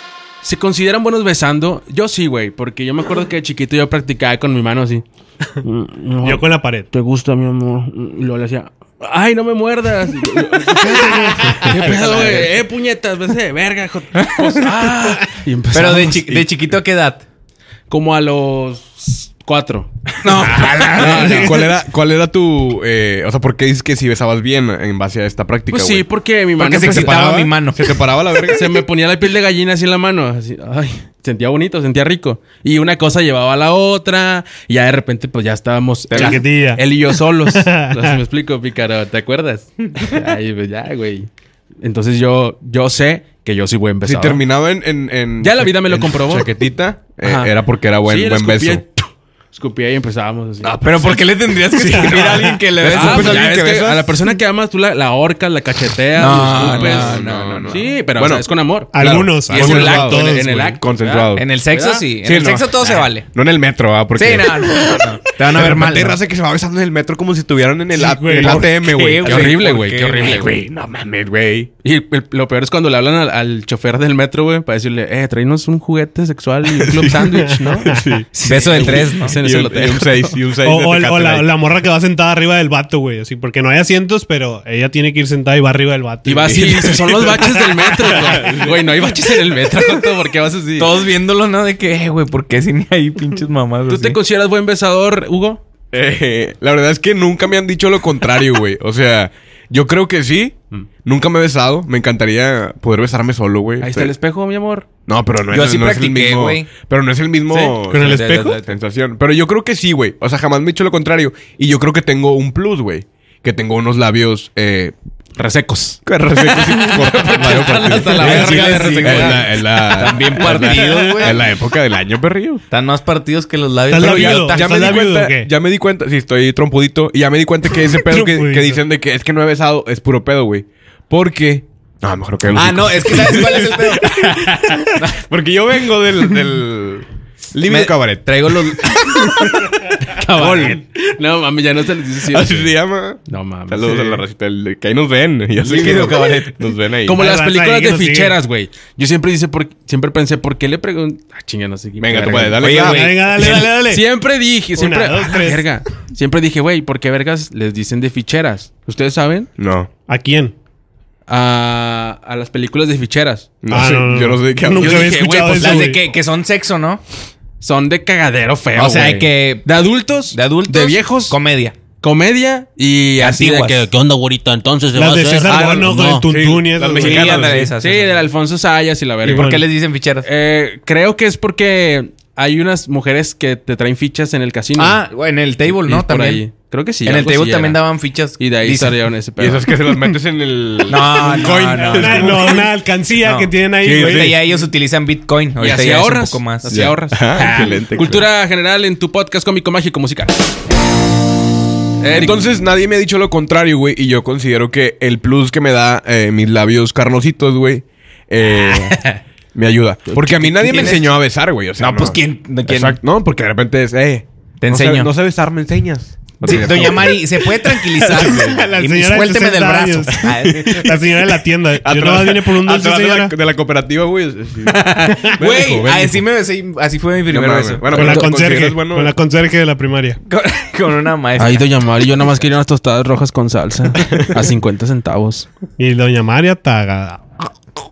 ¿Se consideran buenos besando? Yo sí, güey, porque yo me acuerdo que de chiquito yo practicaba con mi mano así. Yo con la pared. Te gusta, mi amor. Y luego le hacía, ay, no me muerdas. Y yo, ¿Qué pedo, güey? Eh, puñetas, besé de verga. jo- pues, ah. Y empezamos. Pero de, chi- de chiquito, ¿a qué edad? Como a los cuatro. Ah, ¿Cuál era, cuál era tu. eh, o sea, ¿por qué dices que si besabas bien en base a esta práctica? Pues sí, güey? porque mi mano... Porque se empezó- excitaba mi mano. ¿Se te paraba la verga? Se me ponía la piel de gallina así en la mano. Así, ay, sentía bonito, sentía rico. Y una cosa llevaba a la otra. Y ya de repente, pues ya estábamos. ya, Chiquitilla. él y yo solos. Así me explico, Pícaro. ¿Te acuerdas? Ay, pues ya, güey. Entonces yo, yo sé que yo soy buen Si besador. terminaba en, en- en- Ya la vida me lo en comprobó. Chaquetita, eh, Ajá. era porque era buen, Sí, le buen escupía beso. y- Escupía y empezábamos así. Ah, pero ¿por qué le tendrías que escribir a alguien que le ¿Le ves? Ah, pues escupes ya alguien ves que que besas? a la persona que amas, tú la, la ahorcas, la cacheteas, No, la escupes. no, no, no, no. Sí, pero Bueno, o sea, es con amor. Algunos. Ah, Y es un algunos. acto, Todos, en el güey. acto. Concentrado. En el sexo ¿Verdad? sí. En Sí, el no. sexo todo se Ah, vale. No en el metro, ¿ah? Porque Sí, no, no, no, no. Te van a De ver mal. repente hay ¿no? raza que se va besando en el metro como si estuvieran en el, Sí, at- güey. el ¿Por ATM, güey. qué, Qué horrible, güey. ¿Por Qué qué, horrible, güey. No mames, güey. Y el- lo peor es cuando le hablan al, al chofer del metro, güey, para decirle, eh, traínos un juguete sexual y un club sándwich, ¿no? Sí. Beso del tres, ¿no? Ese no Y es el un hotel. 6, y un 6 O, o- o la, la morra que va sentada arriba del vato, güey. Así, porque no hay asientos, pero ella tiene que ir sentada y va arriba del vato. Y va así, güey. y dice, son los baches del metro, güey. Güey, no hay baches en el metro, Joto, ¿por qué vas así? Todos viéndolo, ¿no? De que, eh, güey, ¿por qué sin ahí pinches mamás? ¿Tú así? te consideras buen besador, Hugo? Eh, la verdad es que nunca me han dicho lo contrario, güey. O sea, yo creo que sí. Mm. Nunca me he besado. Me encantaría poder besarme solo, güey. Ahí está el espejo, mi amor. No, pero no, Yo es, sí no es el practiqué, mismo. güey. Pero no es el mismo. Sí. ¿Con el Sí, sí, sí, espejo? sí. sensación. Pero yo creo que sí, güey. O sea, jamás me he hecho lo contrario. Y yo creo que tengo un plus, güey. Que tengo unos labios. Eh, Resecos. que resecos y cortos, Mario partido. Hasta la verga de Es resecos. la- es la- También es la- partidos, güey. Es la época del año, perrillo. Están más partidos que los labios. Estás Pero labiado. ya- Ya me, ¿Estás di labiudo cuenta, o qué? ya me di cuenta, sí, estoy trompudito. Y ya me di cuenta que ese pedo que, Trompudito. que dicen de que es que no he besado es puro pedo, güey. Porque. No, mejor que Ah, no, es que ¿sabes cuál es el pedo? Porque yo vengo del. del... Libido Me- cabaret. Traigo los... Cabrón. No, mami, ya no se les dice Así así. Ah, se llama. No mames. Saludos Sí. a la racita. del- Que ahí nos ven. Ya sé que Libido cabaret. nos ven ahí. Como Ahí las vas, películas ahí que de nos sigue. ficheras, güey. Yo siempre dice por- siempre pensé, ¿por qué le pregunto? Ah, chinga, no sé qué. Venga, verga. tú puedes, dale. Oye, claro. güey. Venga, dale, dale, dale. Siempre dije, siempre. Una, dos, Ah, tres. verga. Siempre dije, güey, ¿por qué vergas les dicen de ficheras? ¿Ustedes saben? No. ¿A quién? A, a las películas de ficheras. No Ah, sé, no, no, yo no sé de qué hablo. Nunca Yo había dije, escuchado güey, pues, eso, Las güey. de que, que son sexo, ¿no? Son de cagadero feo. O sea, güey. que- De adultos. De adultos. De viejos. Comedia. comedia. Y así de Antiguas. que. ¿Qué onda, güerita? Entonces se va Las a de hacer? César Ah, Bono con el tuntún y esas, las güey. mexicanas, Sí, ándale, Sí. esas. Sí, del Alfonso Sayas y la verga. Y ¿Por bueno. qué les dicen ficheras? Eh, creo que es porque hay unas mujeres que te traen fichas en el casino. ah, güey, en el table, Y ¿no? por ahí. También. Creo que sí. en el algo table sí también era. daban fichas. Y de ahí dicen. salieron ese Y pedo. esas que se las metes en el. No, no, coin. no, Una, no. no, una alcancía No. que tienen Sí, ahí, güey. Ahorita ya ellos utilizan Bitcoin. Y Ahorita así ya es un ahorras. poco más. Así Ya. ahorras. Ajá, Ah, excelente, Cultura general en tu podcast cómico mágico musical. Eric. Entonces nadie me ha dicho lo contrario, güey. Y yo considero que el plus que me da eh, mis labios carnositos, güey, eh, me ayuda. Porque a mí nadie me Pues, ¿Tienes? enseñó a besar, güey. O sea, No, pues, ¿quién- de quién? Exacto. No, porque de repente es, eh. Te no sé- enseño. No sé besar, me enseñas. Sí, doña Mari, ¿se puede tranquilizar? La y señora de suélteme del 60 brazo. Ah, años. La señora de la tienda. Yo Atrás- nomás vine por un dulce, atrás de la, señora. de la cooperativa, güey. sí. Ven, Güey, hijo, ven, así, hijo. me besé, así fue mi No primer mames. beso. Bueno, Con la pero ¿lo conserje. consideras bueno? Con la conserje de la primaria. Con, con una maestra. Ay, doña Mari, yo nada más quería unas tostadas rojas con salsa a 50 centavos. Y doña María taga.